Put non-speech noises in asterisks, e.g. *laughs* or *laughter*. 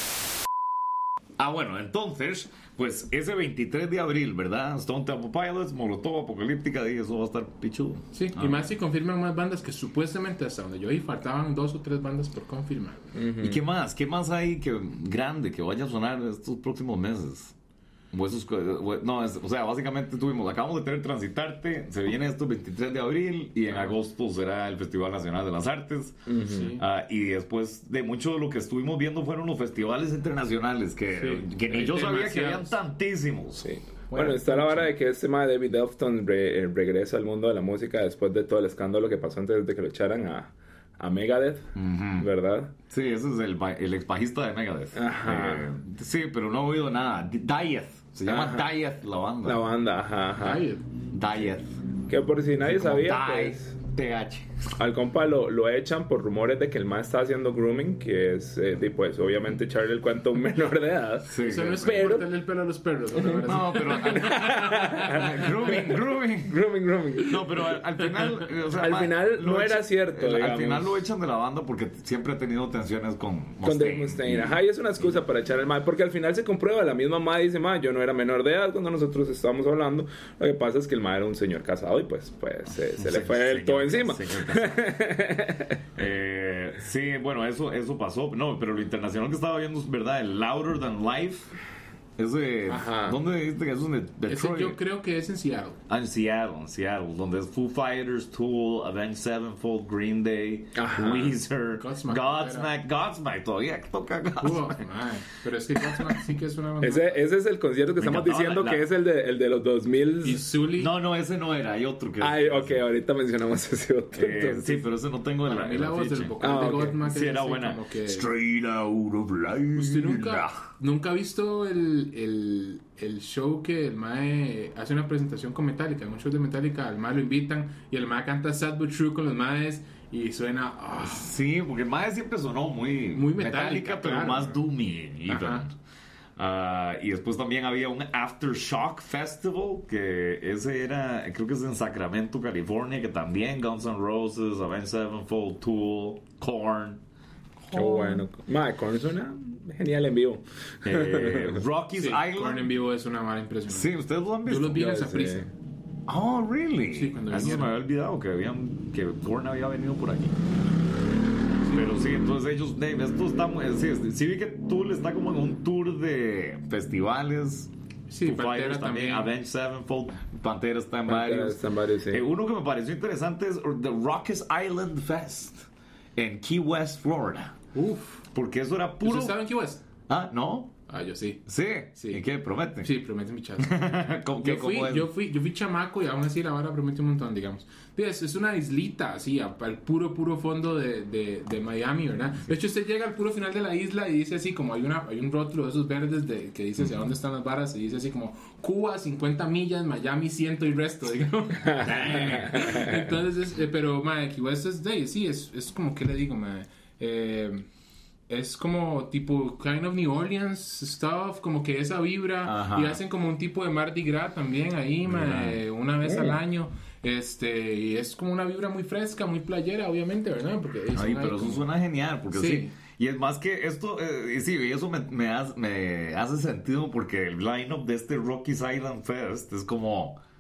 Ah, bueno, entonces, pues ese 23 de abril, ¿verdad? Stone Temple Pilots, Molotov Apocalíptica, y eso va a estar pichudo. Sí, y más si confirman más bandas que supuestamente hasta donde yo vi faltaban dos o tres bandas por confirmar. ¿Y qué más? ¿Qué más hay que grande que vaya a sonar estos próximos meses? O esos co- o- no, es- o sea, básicamente tuvimos, acabamos de tener Transitarte, se viene esto el 23 de abril y en agosto será el Festival Nacional de las Artes. Sí. Ah, y después de mucho de lo que estuvimos viendo fueron los festivales internacionales, que, Sí. que ni Hay yo sabía que habían demasiados. tantísimos. Sí. Bueno, está la vara de que este tema de David Elfton re- eh, regresa al mundo de la música después de todo el escándalo que pasó antes de que lo echaran a, a Megadeth, ¿verdad? Sí, ese es el, ba- el ex bajista de Megadeth. Ajá. Eh, sí, pero no he oído nada. D- Dieth, se llama Ajá. Dieth la banda. La banda, ajá, ajá. Ay, Dieth. Que por si nadie Como sabía, Die, pues, TH. al compa lo, lo echan por rumores de que el man está haciendo grooming, que es, eh, y pues, obviamente echarle el cuento *laughs* a un menor de edad. Sí. Eso no es Pero- cortarle el pelo a los perros. ¿no? Ahora sí. No, pero. *laughs* grooming, grooming. Grooming, grooming. No, pero al, al final. eh, o sea, Al ma- final lo no era cierto, Al digamos. final lo echan de la banda porque siempre ha tenido tensiones con Mustaine. Con Dave Mustaine. Ajá, y es una excusa para echar el mal, porque al final se comprueba, la misma madre dice, ma, yo no era menor de edad cuando nosotros estábamos hablando, lo que pasa es que el ma era un señor casado y pues, pues *laughs* se, se le Sí, fue el señor, todo encima. señor Casado. *laughs* Eh, sí, bueno, eso, eso pasó. No, pero lo internacional que estaba viendo es verdad, el Louder Than Life. Ese, Ajá. ¿Dónde dijiste que eso es en pues, Ese Detroit? yo creo que es en Seattle. Ah, en Seattle, en Seattle, donde es Foo Fighters, Tool, Avenged Sevenfold, Green Day, Ajá. Weezer, Godsmack. Godsmack, Godsmack, todavía que toca Uf, Godsmack. man. Pero es que Godsmack sí que es una banda. Ese, ese es el concierto que Me estamos encantaba diciendo la- que la- es el de, el de los 2000. Y Zully. No, no, ese no era, hay otro que... Ay, ok, ahorita mencionamos ese otro. Eh, entonces. sí, pero ese no tengo en para la, mí en la la voz ficha. del vocal Ah, de ok. Goldman Sí, era buena. Como que, Straight out of life. ¿Usted nunca, nunca ha visto el, el, el show que el Mae hace una presentación con Metallica? En un show de Metallica, al Mae lo invitan y el Mae canta Sad But True con los Maes y suena. ah, Sí, porque Mae siempre sonó muy, Muy metálica, pero claro. más doomy. even. Ajá. Ah, y después también había un Aftershock Festival, que ese era, creo que es en Sacramento, California, que también Guns N' Roses, Avenged Sevenfold, Tool, Korn, Qué bueno. Ma, Korn suena genial en vivo. eh, *laughs* Rockies sí, Korn en Island. vivo es una vara impresionante. Sí, ustedes lo han Yo visto. los vi en Ya esa sé. prisa. Oh, really? Sí, cuando Ah, eso se me vinieron. había olvidado que habían que Korn había venido por aquí. Pero sí, entonces ellos, Dave, esto está muy. Sí, sí, sí vi que Tool está como en un tour de festivales. Sí, Foo Pantera Fighters también. también. Avenged Sevenfold, Pantera está en Pantera varios. está en varios, sí. Eh, uno que me pareció interesante es The Rockies Island Fest en Key West, Florida. Uf. Porque eso era puro. ¿Ustedes saben qué es? Ah, no. Ah, yo sí. Sí. Sí. ¿Y qué? ¿Promete? Sí, promete mi chazo. *laughs* ¿Cómo, qué, Yo fui, cómo es? yo, fui, yo fui chamaco y aún así la vara promete un montón, digamos. Mira, Es, es una islita, así, a- al puro, puro fondo de, de- de Miami, ¿verdad? De hecho, usted llega al puro final de la isla y dice así, como hay, una, hay un rótulo de esos verdes de, que dice hacia dónde están las varas, y dice así como Cuba, 50 millas, Miami, 100 y resto, digamos. Entonces, es- eh, pero, madre, Key West es, de- sí, es, es como, ¿qué le digo, madre? Eh, es como tipo kind of New Orleans stuff, como que esa vibra. Ajá. Y hacen como un tipo de Mardi Gras también ahí, ma, Mira. eh, una vez Oh. al año. Este, y es como una vibra muy fresca, muy playera, obviamente, ¿verdad? Porque ahí Ay, son ahí pero eso como- suena genial, porque sí. Sí. Y es más que esto, eh, y sí, y eso me, me hace, me hace sentido porque el line-up de este Rockies Island Fest es como,